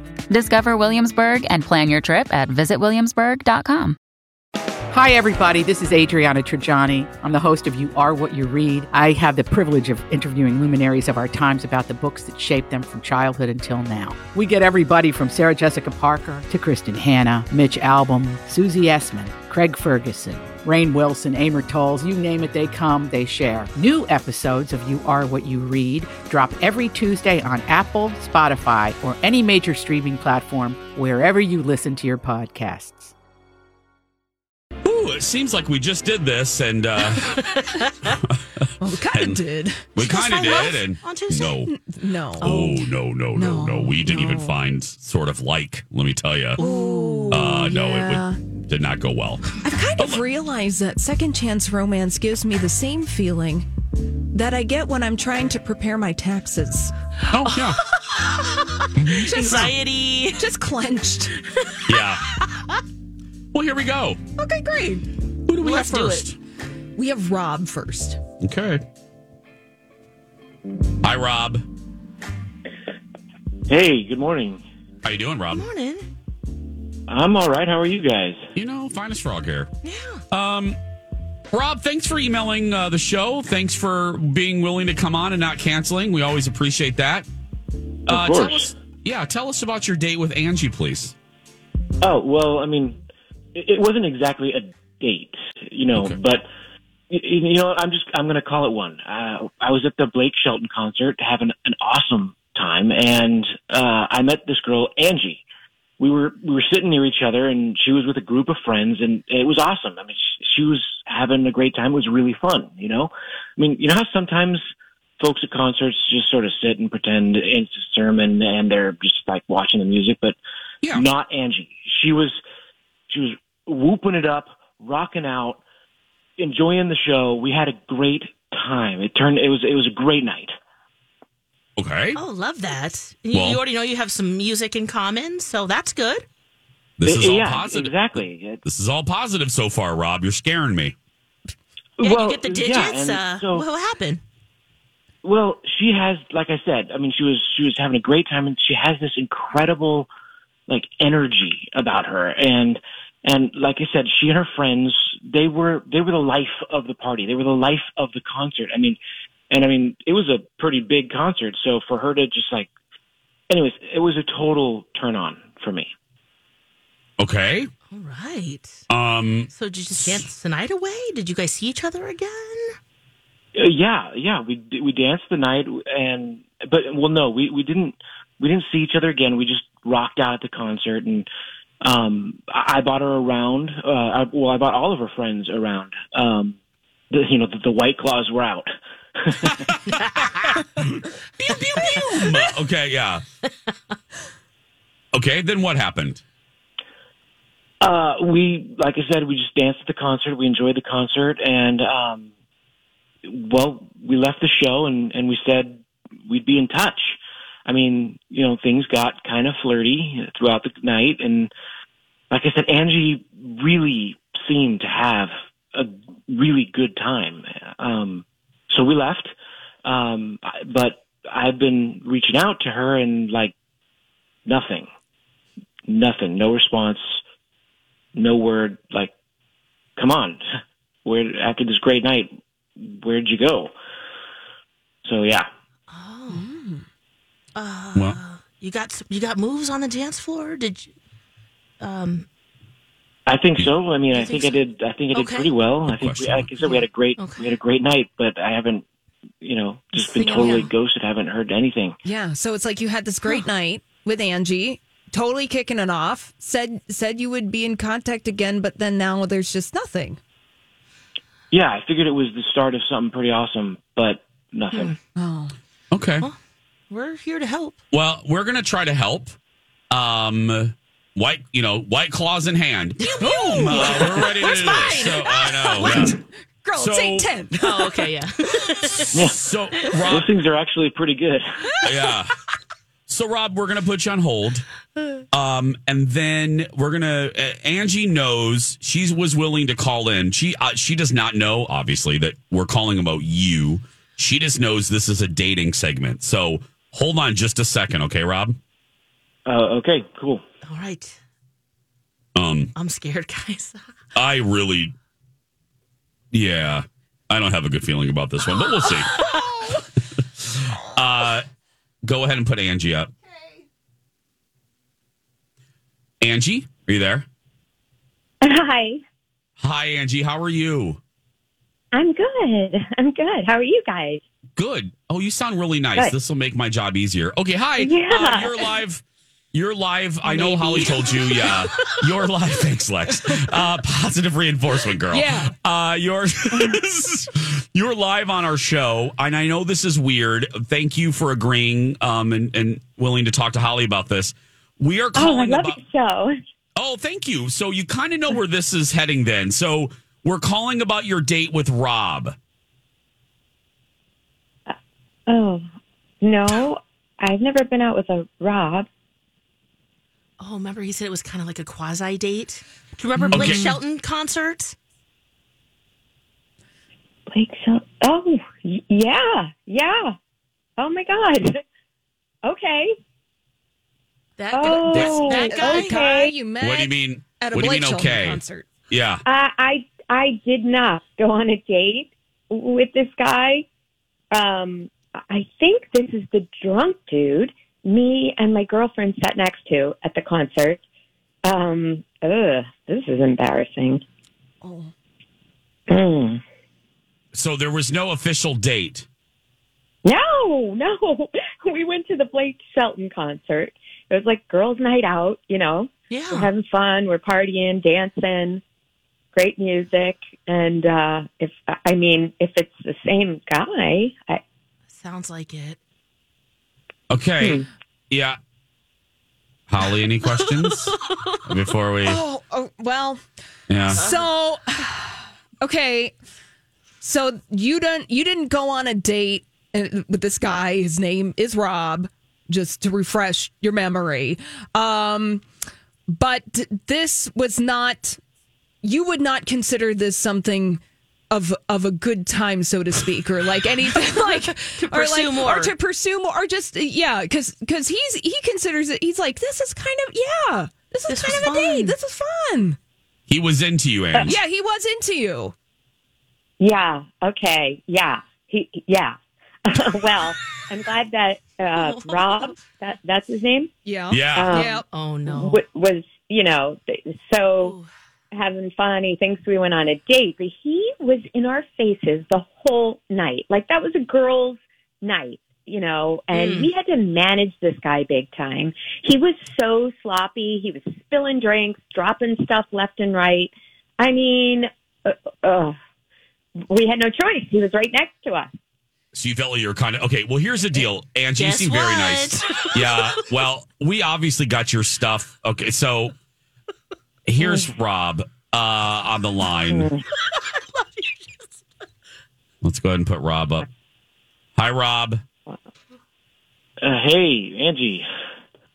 Discover Williamsburg and plan your trip at visitwilliamsburg.com. Hi, everybody. This is Adriana Trajani. I'm the host of You Are What You Read. I have the privilege of interviewing luminaries of our times about the books that shaped them from childhood until now. We get everybody from Sarah Jessica Parker to Kristen Hanna, Mitch Albom, Susie Essman, Craig Ferguson, Rain Wilson, Amor Tolls, you name it, they come, they share. New episodes of You Are What You Read drop every Tuesday on Apple, Spotify, or any major streaming platform wherever you listen to your podcasts. Ooh, it seems like we just did this, and uh, Well, we kind of And- did. we Just kind of my love did. And on Tuesday? no, No. oh no, no, no, no, No, we didn't even no. find sort of like. Let me tell you, uh, Ooh, no, yeah. it would, Oh, did not go well. I've kind of realized that second chance romance gives me the same feeling that I get when I'm trying to prepare my taxes. Oh yeah, Anxiety. Just clenched. yeah. Well, here we go. Okay, great. Who do we Let's have do first? We have Rob first. Okay. Hi, Rob. Hey, good morning. How you doing, Rob? Morning. I'm all right. How are you guys? You know, finest frog here. Yeah. Um, Rob, thanks for emailing uh, the show. Thanks for being willing to come on and not canceling. We always appreciate that. uh, Tell course. us, yeah, tell us about your date with Angie, please. Oh, well, I mean, it, it wasn't exactly a date, you know, Okay. but y- you know, I'm just I'm going to call it one. Uh, I was at the Blake Shelton concert having an awesome time and uh I met this girl Angie. We were we were sitting near each other and she was with a group of friends and it was awesome. I mean, she, she was having a great time. It was really fun, you know? I mean, you know how sometimes folks at concerts just sort of sit and pretend it's a sermon and they're just like watching the music, but Yeah. not Angie. She was she was whooping it up, rocking out, enjoying the show. We had a great time. It turned it was it was a great night. Okay. Oh, love that. You, Well- you already know you have some music in common, so that's good. This is all yeah, positive. exactly. It- This is all positive so far, Rob. You're scaring me. Yeah, well, you get the yeah, digits. and uh, so- what happened? Well, she has, like I said, I mean, she was she was having a great time, and she has this incredible, like, energy about her, and and like I said, she and her friends, they were they were the life of the party, they were the life of the concert. I mean, and I mean, it was a pretty big concert, so for her to just like, anyways, it was a total turn on for me. Okay. All right. Um. So did you just dance the night away? Did you guys see each other again? Uh, yeah, yeah, we d- we danced the night, and but well, no, we we didn't we didn't see each other again. We just rocked out at the concert, and um, I, I bought her around. Uh, I, well, I bought all of her friends around. Um, the, you know, the, the white claws were out. pew, pew, pew. okay. Yeah. Okay. Then what happened? Uh, we, like I said, we just danced at the concert. We enjoyed the concert, and um, well, we left the show, and and we said we'd be in touch. I mean, you know, things got kind of flirty throughout the night, and like I said, Angie really seemed to have a really good time. Um, so we left, um, I- but I've been reaching out to her, and like nothing, nothing, no response no word like come on where after this great night where'd you go so yeah Oh. Uh, Well- you got s- you got moves on the dance floor? Did you? Um. i think so i mean i think think i did i think i did Okay. pretty well Good i think we, question. like i said we had a great Okay. we had a great night but i haven't you know just been Yeah. totally ghosted haven't heard anything Yeah. So it's like you had this great night with Angie, totally kicking it off. Said said you would be in contact again, but then now there's just nothing. yeah i figured it was the start of something pretty awesome but nothing Oh. Okay. We're here to help. Well, we're gonna try to help. Um, white, you know, white claws in hand. Boom! Uh, we're ready to do this. So I know. yeah. Girl, So- say 10. Oh, okay, yeah. So, Rob, Hmm. Those things are actually pretty good. yeah. So, Rob, we're going to put you on hold. Um, and then we're going to, uh, Angie knows she was willing to call in. She, uh, she does not know, obviously, that we're calling about you. She just knows this is a dating segment. So, hold on just a second, okay, Rob? Uh, okay, cool. All right. Um, I'm scared, guys. I really, yeah, I don't have a good feeling about this one, but we'll see. uh, go ahead and put Angie up. Angie, are you there? Hi. Hi, Angie. How are you? I'm good. I'm good. How are you guys? Good. Oh, you sound really nice. Good. This will make my job easier. Okay. Hi. Yeah. Uh, you're live. You're live. I know Holly told you. Yeah. You're live. Thanks, Lex. Uh, positive reinforcement, girl. Yeah. Uh, you're you're live on our show, and I know this is weird. Thank you for agreeing um, and and willing to talk to Holly about this. We are Oh, I calling love about. the show. Oh, thank you. So you kind of know where this is heading. Then, so we're calling about your date with Rob. Oh, no. I've never been out with a Rob. Oh, remember he said it was kind of like a quasi date? Do you remember Blake Okay. Shelton concert? Blake Shel Oh, y- yeah. Yeah. Oh, my God. Okay. That, Oh, that, that guy? okay. Guy you met What do you mean? at a what do you Blake mean? Shelton Okay. concert. Yeah. Uh, I, I did not go on a date with this guy. Um, I think this is the drunk dude me and my girlfriend sat next to at the concert. Um, ugh, this is embarrassing. Oh. Mm. So there was no official date. No, no. We went to the Blake Shelton concert. It was like girls' night out, you know. We're Yeah. having fun, we're partying, dancing, great music. And uh if I mean, if it's the same guy, I Sounds like it. Okay. Hmm. Yeah. Holly, any questions before we? Oh, oh, well, Yeah. so okay. So you don't you didn't go on a date uh, with this guy. His name is Rob, just to refresh your memory. Um but this was not you would not consider this something of of a good time, so to speak, or like anything like or pursue like more. or to pursue more, or just yeah, because because he's he considers it. He's like this is kind of yeah, this is This kind was of a date. fun. This is fun. He was into you, Angie. Yeah, he was into you. yeah, okay. Yeah. He yeah. well, I'm glad that uh Rob, that that's his name. Yeah. Yeah. Um, Yep. Oh, no. w- was you know th- so Ooh. having fun he thinks we went on a date but he was in our faces the whole night like that was a girls night you know and we had to manage this guy big time he was so sloppy he was spilling drinks dropping stuff left and right i mean uh, uh, we had no choice he was right next to us So you felt like you were kind of okay. Well, here's the deal, Angie. You Guess seem very what? nice. Yeah. Well, we obviously got your stuff. Okay. So here's Hmm. Rob uh, on the line. Let's go ahead and put Rob up. Hi, Rob. Uh, hey, Angie.